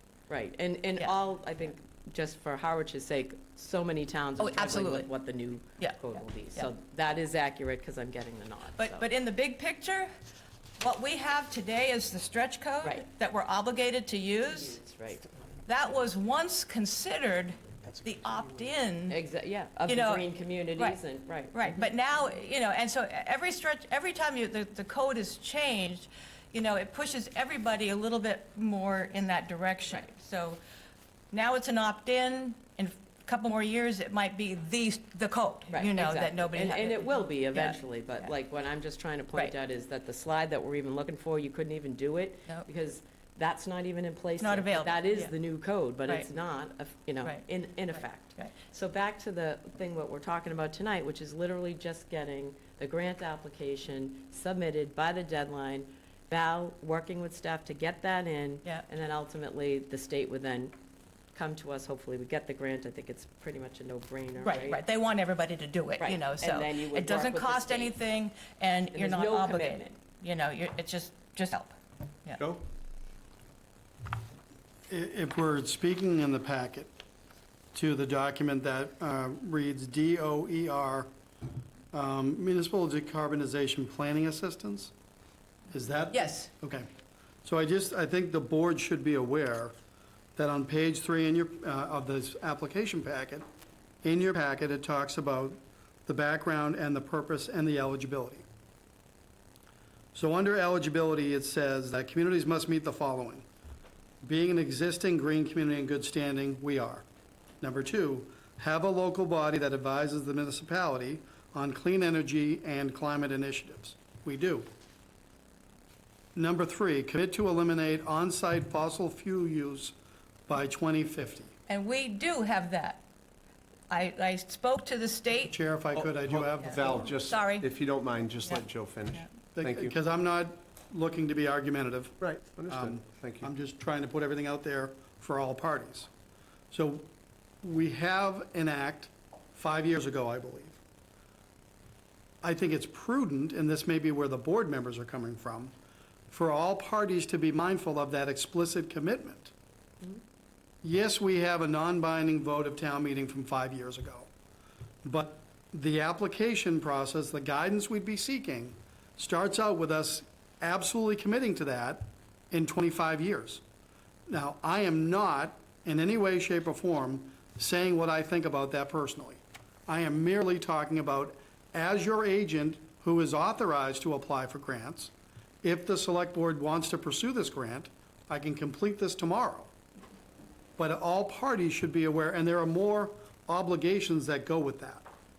Right, and, and Yeah. all, I think, just for Harwich's sake, so many towns Oh, are struggling absolutely. with what the new Yeah, code yeah, will be. yeah. So that is accurate because I'm getting the nod. so. But, but in the big picture, what we have today is the stretch code Right. that we're obligated to use. That's right. That was once considered the opt-in, Exactly, yeah, of You the know, green communities right, and, right. right? But now, you know, and so every stretch, every time you, the, the code is changed, you know, it pushes everybody a little bit more in that direction. So now it's an opt-in. In a couple more years, it might be the, the code, Right, you know, that exactly. nobody. And, had- and it will be eventually, yeah. but like, what I'm just trying to point Right. out is that the slide that we're even looking for, you couldn't even do it. Nope. Because that's not even in place. It's not yet. available, That is yeah. the new code, but it's Right. not, uh, you know, Right. in, in Right, effect. right. So back to the thing what we're talking about tonight, which is literally just getting the grant application submitted by the deadline, Val working with staff to get that in. Yeah. And then ultimately, the state would then come to us, hopefully we get the grant, I think it's pretty much a no-brainer, right? Right, right. They want everybody to do it, you Right. know, And so. then you would It doesn't work with the cost state. anything, And and you're there's not no obligated. commitment. You know, you're, it's just, just help. Yeah. Joe? I- If we're speaking in the packet to the document that uh, reads DOER, um, Municipal Decarbonization Planning Assistance, is that? Yes. Okay. So I just, I think the board should be aware that on page three in your, uh, of this application packet, in your packet, it talks about the background and the purpose and the eligibility. So under eligibility, it says that communities must meet the following. Being an existing green community in good standing, we are. Number two, have a local body that advises the municipality on clean energy and climate initiatives. We do. Number three, commit to eliminate on-site fossil fuel use by 2050. And we do have that. I, I spoke to the state. Chair, Oh, if I could, I do have the Val, just. Oh, Sorry. If you don't mind, just Yeah. let Joe finish. Yeah. Thank you. Because I'm not looking to be argumentative. Right, understood. Um, Thank I'm you. just trying to put everything out there for all parties. So we have an act five years ago, I believe. I think it's prudent, and this may be where the board members are coming from, for all parties to be mindful of that explicit commitment. Yes, we have a non-binding vote of town meeting from five years ago. But the application process, the guidance we'd be seeking, starts out with us absolutely committing to that in 25 years. Now, I am not in any way, shape, or form saying what I think about that personally. I am merely talking about, as your agent who is authorized to apply for grants, if the select board wants to pursue this grant, I can complete this tomorrow but all parties should be aware, and there are more obligations that go with that.